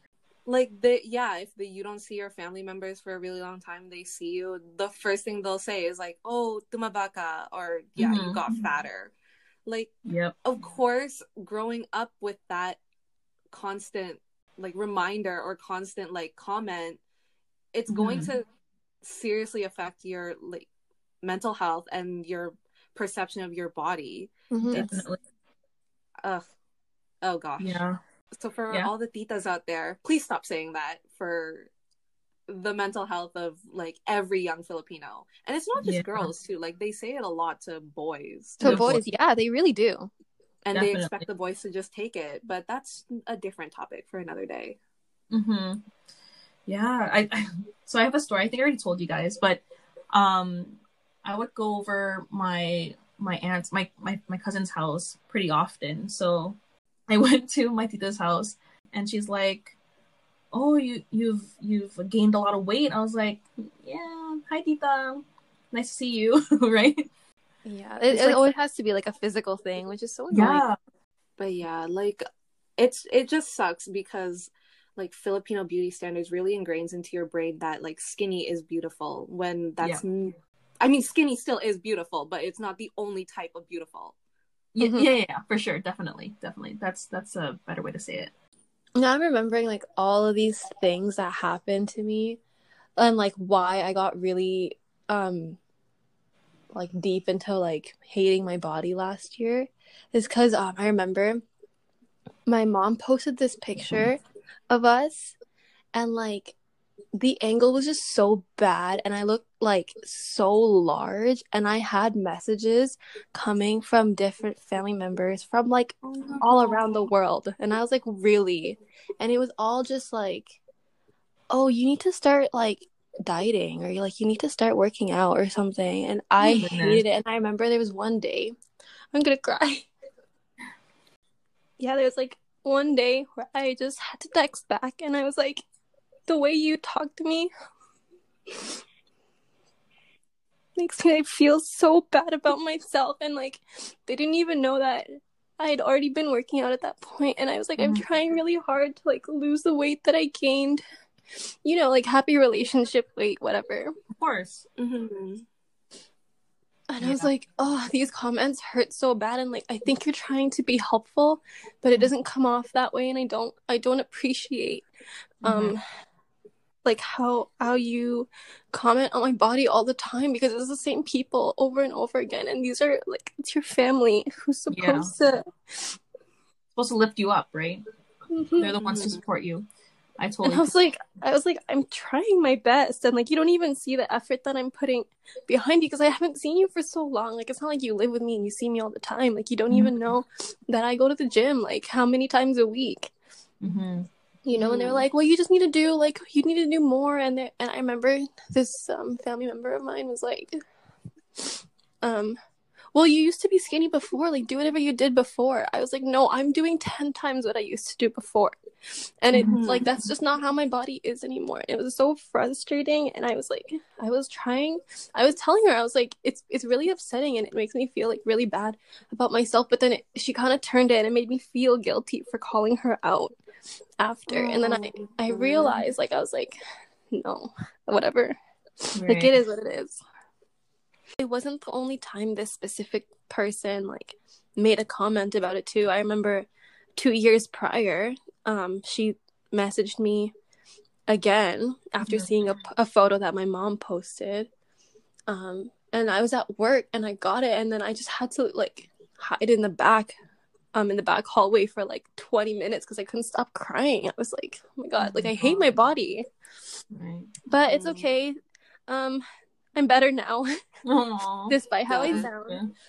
like the yeah, if the, you don't see your family members for a really long time, they see you. The first thing they'll say is like, "Oh, tumabaka," or "Yeah, mm-hmm. you got fatter." Like, yep. Of course, growing up with that constant like reminder or constant like comment it's going mm-hmm. to seriously affect your like mental health and your perception of your body. Mm-hmm. Definitely. Ugh. Oh gosh. Yeah. So for yeah. all the titas out there, please stop saying that for the mental health of like every young Filipino. And it's not just yeah. girls too. Like they say it a lot to boys. To boys, yeah, they really do. And Definitely. they expect the boys to just take it, but that's a different topic for another day. Mhm. Yeah, I, I so I have a story. I think I already told you guys, but um, I would go over my my aunt's my my my cousin's house pretty often. So I went to my tita's house, and she's like, "Oh, you you've you've gained a lot of weight." I was like, "Yeah, hi tita, nice to see you." right? Yeah, it, it like, always has to be like a physical thing, which is so annoying. Yeah, but yeah, like it's it just sucks because like Filipino beauty standards really ingrains into your brain that like skinny is beautiful when that's yeah. I mean skinny still is beautiful, but it's not the only type of beautiful. Yeah, mm-hmm. yeah, yeah, for sure, definitely, definitely. That's that's a better way to say it. Now I'm remembering like all of these things that happened to me and like why I got really um like deep into like hating my body last year is because um I remember my mom posted this picture of us. And like the angle was just so bad and I looked like so large and I had messages coming from different family members from like all around the world. And I was like really? And it was all just like oh you need to start like dieting or you like you need to start working out or something. And I oh, hated it. And I remember there was one day I'm gonna cry. Yeah there was like one day where I just had to text back and I was like, the way you talk to me makes me feel so bad about myself and like they didn't even know that I had already been working out at that point. and I was like, I'm mm-hmm. trying really hard to like lose the weight that I gained. You know, like happy relationship weight, whatever. Of course. Mm-hmm. And yeah. I was like, oh, these comments hurt so bad. And like, I think you're trying to be helpful, but it doesn't come off that way. And I don't, I don't appreciate, um, mm-hmm. like how, how you comment on my body all the time because it's the same people over and over again. And these are like, it's your family who's supposed yeah. to, supposed to lift you up, right? Mm-hmm. They're the ones to support you. I totally. And I was like, I was like, I'm trying my best, and like, you don't even see the effort that I'm putting behind you because I haven't seen you for so long. Like, it's not like you live with me and you see me all the time. Like, you don't mm-hmm. even know that I go to the gym like how many times a week. Mm-hmm. You know, and they're like, well, you just need to do like you need to do more. And they and I remember this um, family member of mine was like, um, well, you used to be skinny before. Like, do whatever you did before. I was like, no, I'm doing 10 times what I used to do before. And it's mm-hmm. like, that's just not how my body is anymore. It was so frustrating. And I was like, I was trying, I was telling her, I was like, it's, it's really upsetting and it makes me feel like really bad about myself. But then it, she kind of turned it and made me feel guilty for calling her out after. Oh, and then I, I realized, like, I was like, no, whatever. Right. Like, it is what it is it wasn't the only time this specific person like made a comment about it too. I remember two years prior, um, she messaged me again after mm-hmm. seeing a, a photo that my mom posted. Um, and I was at work and I got it, and then I just had to like hide in the back, um, in the back hallway for like 20 minutes because I couldn't stop crying. I was like, oh my god, like I hate my body. Right. But it's okay. Um, I'm better now. Despite how yeah. I sound.